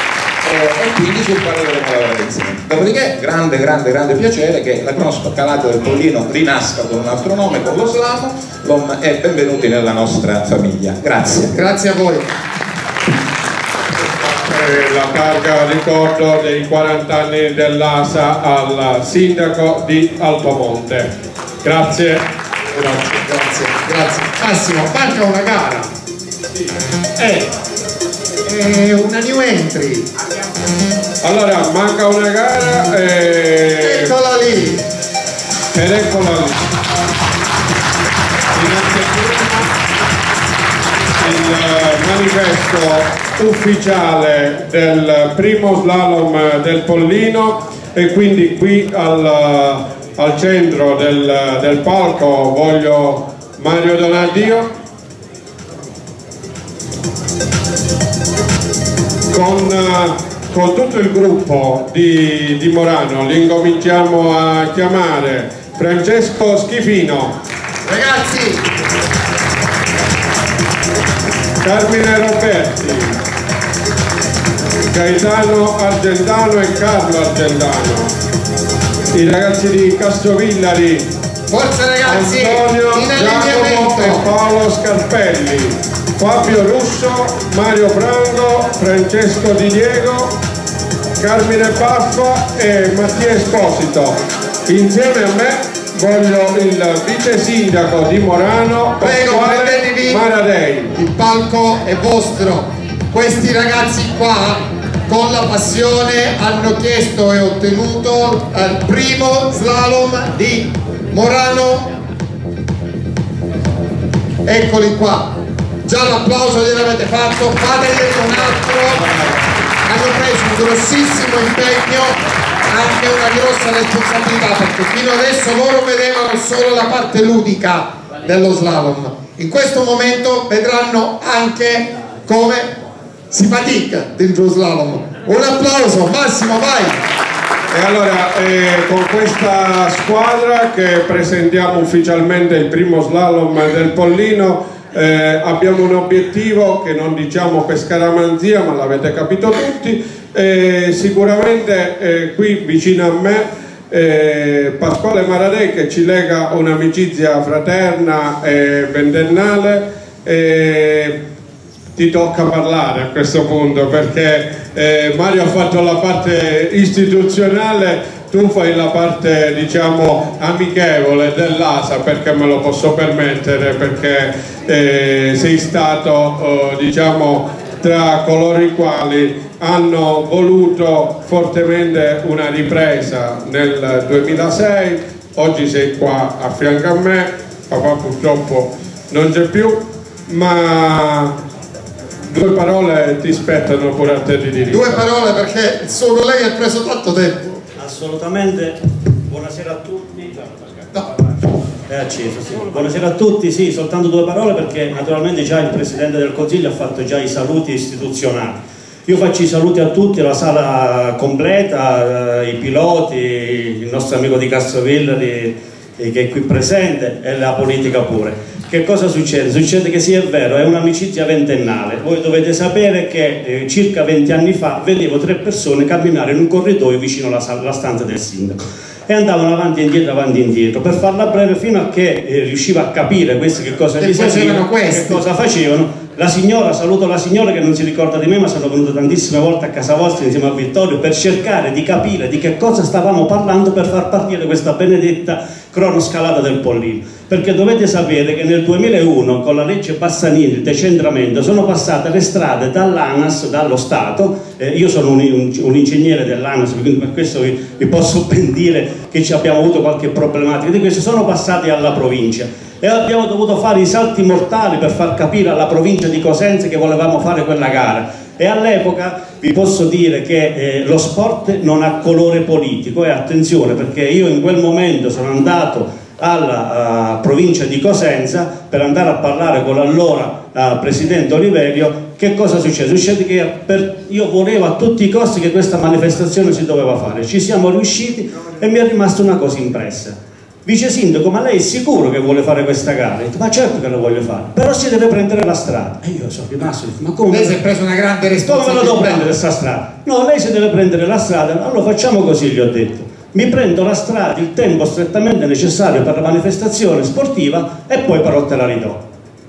eh, e quindi sul quale dovremo lavorare insieme. Dopodiché, grande, grande, grande piacere che la cronosca calata del Pollino rinasca con un altro nome, con lo Slamo, l'OM e benvenuti nella nostra famiglia. Grazie. Grazie a voi. La targa ricordo dei 40 anni dell'ASA al sindaco di Altomonte. Grazie. Grazie, grazie. Massimo, manca una gara. Eh, eh, una new entry. Allora, manca una gara e... Eccola lì. Ed eccola lì. il manifesto ufficiale del primo slalom del Pollino e quindi qui al, al centro del, del palco voglio Mario Donadio con, con tutto il gruppo di, di Morano li incominciamo a chiamare Francesco Schifino. Ragazzi, Carmine Roberti, Gaetano Argentano e Carlo Argentano, i ragazzi di Castrovillari, Forza ragazzi, Antonio, Giacomo Paolo Scarpelli, Fabio Russo, Mario Frango, Francesco Di Diego, Carmine Baffa e Mattia Esposito. Insieme a me voglio il vice sindaco di Morano, Prego, prendetevi Maradei. il palco è vostro. Questi ragazzi qua con la passione hanno chiesto e ottenuto il primo slalom di Morano. Eccoli qua. Già l'applauso gliel'avete fatto, fategliene un altro. Hanno preso un grossissimo impegno anche una grossa responsabilità perché fino adesso loro vedevano solo la parte ludica dello slalom in questo momento vedranno anche come si fatica dentro lo slalom un applauso Massimo vai E allora eh, con questa squadra che presentiamo ufficialmente il primo slalom del Pollino eh, abbiamo un obiettivo che non diciamo per scaramanzia ma l'avete capito tutti eh, sicuramente qui vicino a me eh, Pasquale Maradei che ci lega un'amicizia fraterna e ventennale eh, ti tocca parlare a questo punto perché eh, Mario ha fatto la parte istituzionale tu fai la parte diciamo amichevole dell'ASA perché me lo posso permettere perché eh, sei stato eh, diciamo tra coloro i quali hanno voluto fortemente una ripresa nel 2006 oggi sei qua a fianco a me papà purtroppo non c'è più ma due parole ti spettano pure a te di dire due parole perché suo collega ha preso tanto tempo Assolutamente, buonasera a tutti. È acceso, sì. Buonasera a tutti, sì, soltanto due parole perché naturalmente già il Presidente del Consiglio ha fatto già i saluti istituzionali. Io faccio i saluti a tutti, la sala completa, eh, i piloti, il nostro amico di Castrovillari che è qui presente e la politica pure. Che cosa succede? Succede che sì è vero, è un'amicizia ventennale. Voi dovete sapere che eh, circa 20 anni fa vedevo tre persone camminare in un corridoio vicino alla, alla stanza del sindaco e andavano avanti e indietro, avanti e indietro, per farla breve fino a che eh, riusciva a capire questi che cosa Che gli facevano che cosa facevano. La signora, saluto la signora che non si ricorda di me, ma sono venuta tantissime volte a casa vostra insieme a Vittorio per cercare di capire di che cosa stavamo parlando per far partire questa benedetta cronoscalata del Pollino. perché dovete sapere che nel 2001 con la legge Bassanini, il decentramento, sono passate le strade dall'ANAS, dallo Stato, eh, io sono un, un, un ingegnere dell'ANAS, quindi per questo vi, vi posso ben dire che ci abbiamo avuto qualche problematica, di queste sono passate alla provincia. E abbiamo dovuto fare i salti mortali per far capire alla provincia di Cosenza che volevamo fare quella gara. E all'epoca vi posso dire che eh, lo sport non ha colore politico e attenzione perché io in quel momento sono andato alla uh, provincia di Cosenza per andare a parlare con l'allora uh, presidente Oliverio che cosa succede? Succede che per, io volevo a tutti i costi che questa manifestazione si doveva fare ci siamo riusciti e mi è rimasta una cosa impressa Vice sindaco, ma lei è sicuro che vuole fare questa gara? Detto, ma certo che lo voglio fare, però si deve prendere la strada. E io sono rimasto, ma come? Lei si è preso una grande responsabilità. Come me la devo prendere questa strada? No, lei si deve prendere la strada, allora facciamo così, gli ho detto. Mi prendo la strada, il tempo strettamente necessario per la manifestazione sportiva e poi però te la ridò.